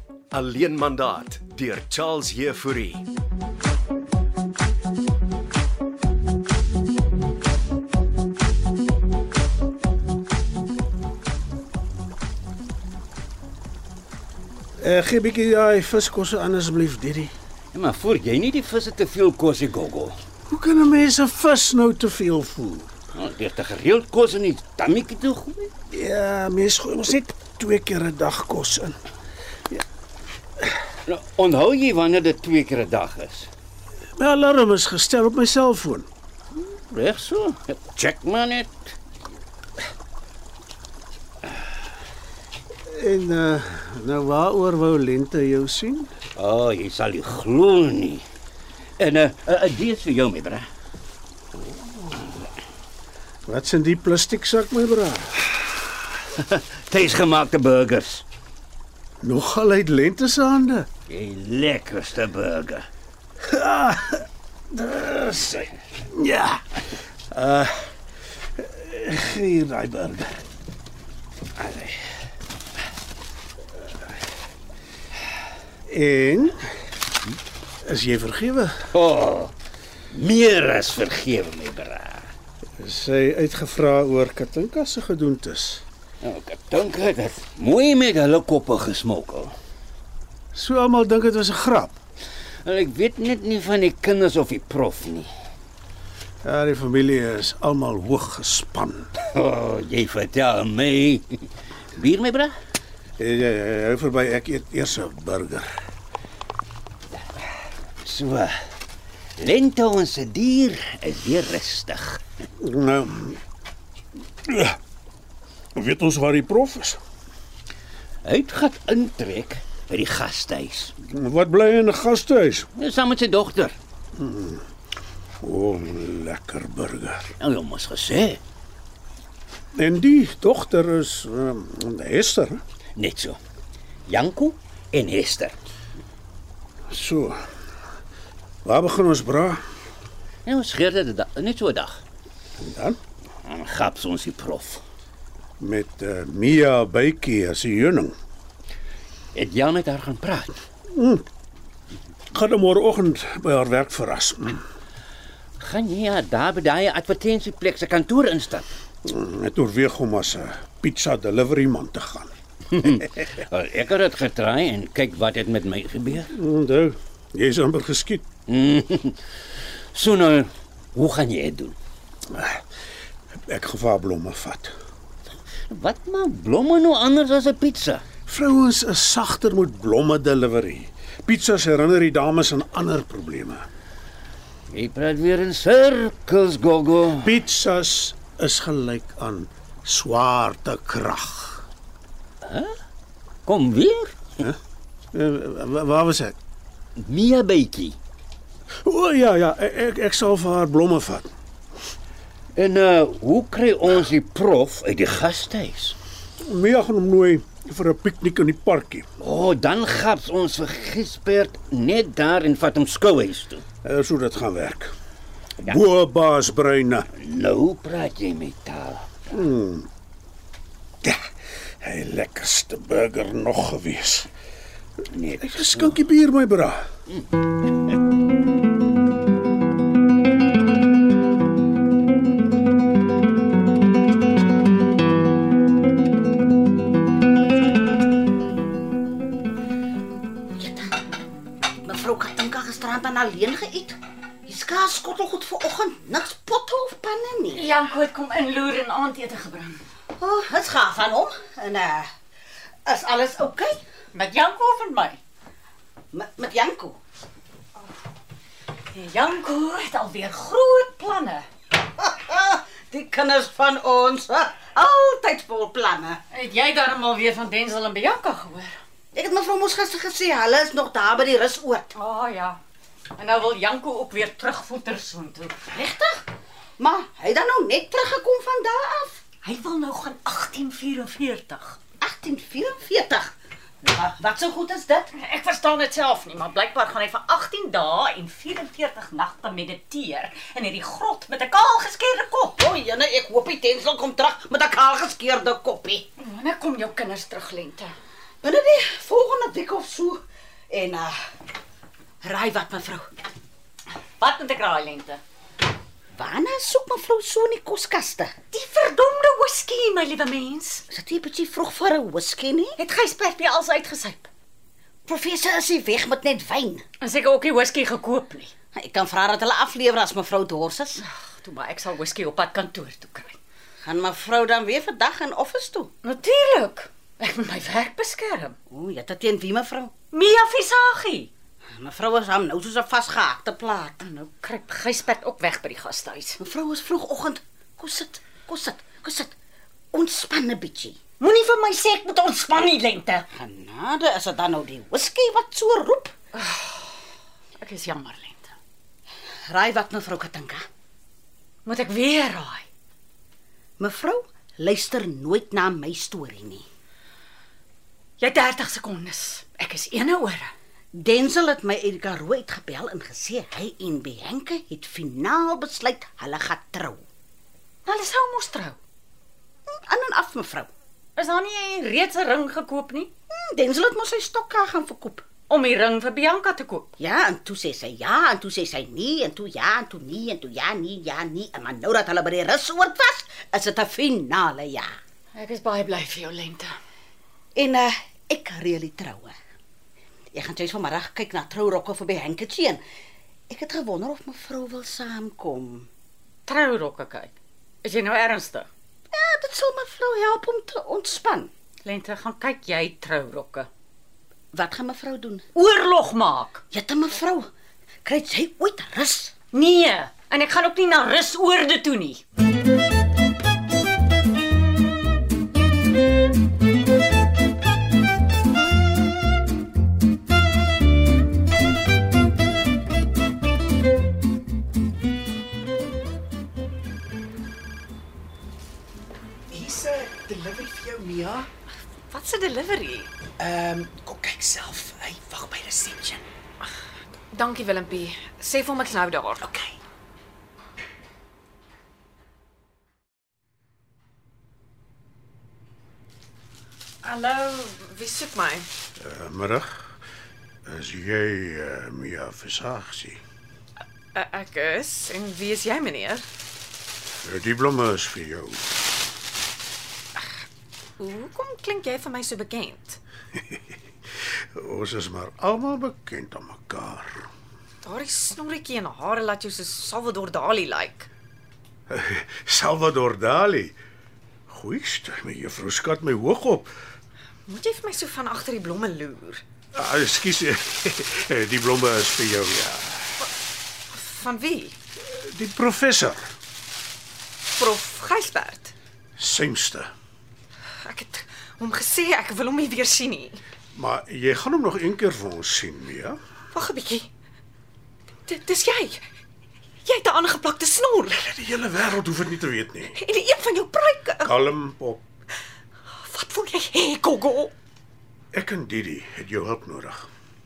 Alleen mandaat deur Charles Heffouri. Eh gee bietjie daai viskosse aan asseblief, Didi. Ja, maar voor jy nie die visse te veel kos nie, Gogo. Hoe kan 'n mens 'n vis nou te veel voer? Nou, Dit te gereeld kos in die tammetjie toe gooi. Ja, mens gooi mos net twee keer 'n dag kos in. Nou, onthou jy wanneer dit twee keer 'n dag is? My alarm is gestel op my selfoon. Reg so. Check maar net. En uh nou waaroor wou Lente jou sien? O, oh, jy sal nie glo nie. En 'n uh, 'n uh, dis vir jou, my bra. Wat's in die plastiek sak, my bra? Tuisgemaakte burgers. Nogal uit Lente se hande. Die lekkerste burger. Dis ja. Uh gee daai burger. Allee. En is jy vergewe? O, oh, meer as vergewe, my bra. Sy uitgevra oor Katinka se gedoentes. Nou, ek dink dit het mooi met hulle koppe gesmokkel. So almal dink dit was 'n grap. En ek weet net nie van die kinders of die prof nie. Ja, die familie is almal hoog gespan. O, oh, jy vertel my. Bier my bra? Jy jy- jy hou verby ek eet eers 'n burger. So. Lente ons se dier is weer rustig. Nou. ja, Weet ons waar die prof is? Hy het gaan intrek by die gastehuis. Wat bly in 'n gastehuis? Dis saam met sy dogter. O, oh, lekker burger. Nou jy mos gesê, En die dogter is um, Esther. hè? net so. Janko en Hester. So. Waar begin ons bra? Nou ons skeer dit da- net so 'n dag. En Dan Dan gaps ons die prof. met uh, Mia Bykie as die heuning. Het Jan met haar gaan praat. Gaan hom môreoggend by haar werk verras. Mm. Gaan jy haar daar by daai advertensieplek se kantoor instap? Net oorweeg om as 'n pizza delivery man te gaan. Wel, Ek het dit getraai en kyk wat het met my gebeur. Onthou, jy is amper geskiet. So nou, hoe gaan jy dit doen? Ek gevaar blomme vat. Wat maak blomme nou anders as 'n pizza? Vrouens is sagter met blomme delivery. Pizzas herinner die dames aan ander probleme. Jy praat weer in sirkels, Gogo. Pizzas is gelyk aan swaartekrag. Kom weer? Uh, wa- waar was ek? Mia bytjie. O ja ja, ek ek sal vir haar blomme vat. En uh hoe kry ons die prof uit die gastehuis? Mia gaan hom nooi vir 'n piknik in die parkie. O, oh, dan gaps ons vir Gispert net daar en vat hom skouhuis toe. Uh, so dit gaan werk. Ja. Bo baas Breine. Nou praat jy met taal. Ja, hy lekkerste burger nog gewees. Nee, Ek skoukie bier my bra. Mevrou Katinka gisterand aan alleen geëet. Hier's kaas skottelgoed vir oggend, niks potte of panne nie. Janko het kom inloer en aandete gebring. O, oh, dit's gaaf van hom. En uh is alles oukei okay? Met Janko of met my? met, met Janko? Janko het alweer groot planne. Die kinders van ons, ha, altyd vol planne. Het jy darm al weer van Denzel en Bianca gehoor? Ek het mevrou mos gister gesê hulle is nog daar by die rusoord. O oh, ja. En nou wil Janko ook weer terugvoeter soontoe. Regtig? Maar hy het dan nou net teruggekom van daar af. Hy wil nou gaan 1844. 1844. Nou, Ja, wat so goed is dit? Ek verstaan dit self nie, maar blykbaar gaan hy vir 18 dae en 44 nagte mediteer in hierdie grot met 'n kaal geskeurde kop. O, oh, jene, ek hoop die tensel kom terug met 'n kaal geskeurde koppie. Wanneer kom jou kinders terug lente? binne die volgende week of so. En uh raai wat mevrou. Wat moet ek raai lente? Waarna soek mevrou so in die koskaste? Die verdomde whisky, my liewe mens. Is dit nie 'n bietjie vroeg vir 'n whisky nie? Het Gysbert weer als uitgesyp. Professor is nie weg met net wyn. En seker ook nie whisky gekoop nie. Ek kan vra dat hulle aflewer as mevrou dors is. Ag, toe maar ek sal whisky op pad kantoor toe kry. Gaan mevrou dan weer vandag in office toe? Natuurlik. Ek moet my werk beskerm. O, jy het dit teen wie mevrou? Mia Visagie. Mevrou is hom nou soos 'n vasgehaakte plaat. Nou kruip Gysbert ook weg by die gastehuis. Mevrou is vroegoggend. Kom sit, kom sit, kom sit. Ontspan 'n bietjie. Moenie vir my sê ek moet ontspan nie, Lente. Genade, is dit dan nou die whisky wat so roep? Ek is jammer, Lente. Raai wat mevrou Katinka. Moet ek weer raai? Mevrou luister nooit na my storie nie. Jy het 30 sekondes. Ek is eene ore. Denzel het my uit Karoo uitgebel en gesê hy en Bianca het finaal besluit hulle gaan trou. Nou, Hulle sou mos trou. Aan en af mevrou. Is daar nie reeds 'n ring gekoop nie Hmm, Denzel het mos sy stokke gaan verkoop. om die ring vir Bianca te koop? Ja, en toe sê sy ja, en toe sê sy nee, en toe ja, en toe nee, en toe ja, nee, ja, nee. En maar nou dat hulle by die resort was, is dit 'n finale ja. Ek is baie bly vir jou, Lente. En uh, ek reël die troue. Ek gaan jous vanmiddag kyk na trourokke vir by Henkertjie en ek het gewonder of mevrou wil saamkom. Trourokke kyk. Is jy nou ernstig? Ja, dit sal mevrou help om te ontspan. Lente, gaan kyk jy trourokke. Wat gaan mevrou doen? Oorlog maak. Jette mevrou, kry jy ooit rus? Nee, en ek gaan ook nie na rusoorde toe nie. Hier's 'n delivery vir jou, Mia. Wat se delivery? Ehm, um, kom kyk self. Hy wag by reception. Dankie Willempie. Sê vir hom ek's nou daar. Okay. Hallo, wie soek my? Uh, middag. As jy uh, Mia Versace. Uh, ek is en wie is jy meneer? Uh, die blomme is vir jou. Hoekom klink jy vir my so bekend? Ons is maar almal bekend aan mekaar. Daardie snorretjie en hare laat jou so Salvador Dali lyk. Like. Salvador Dali. Goeie stuk, my juffrou skat my hoog op. Moet jy vir my so van agter die blomme loer? Ah, Ekskuus. eh, die blomme is vir jou ja. Van wie? Die professor, Prof Gysbert. Simste. Ek het hom gesê ek wil hom nie weer sien nie. Maar jy gaan hom nog een keer vir ons sien, Mia. Wag 'n bietjie. Dit dis jy. Jy het 'n aangeplakte snor Ja, Die hele wêreld hoef dit nie te weet nie. en een van jou pruike. Kalm op. Wat wil jy hê, Gogo? Ek en Didi het jou hulp nodig.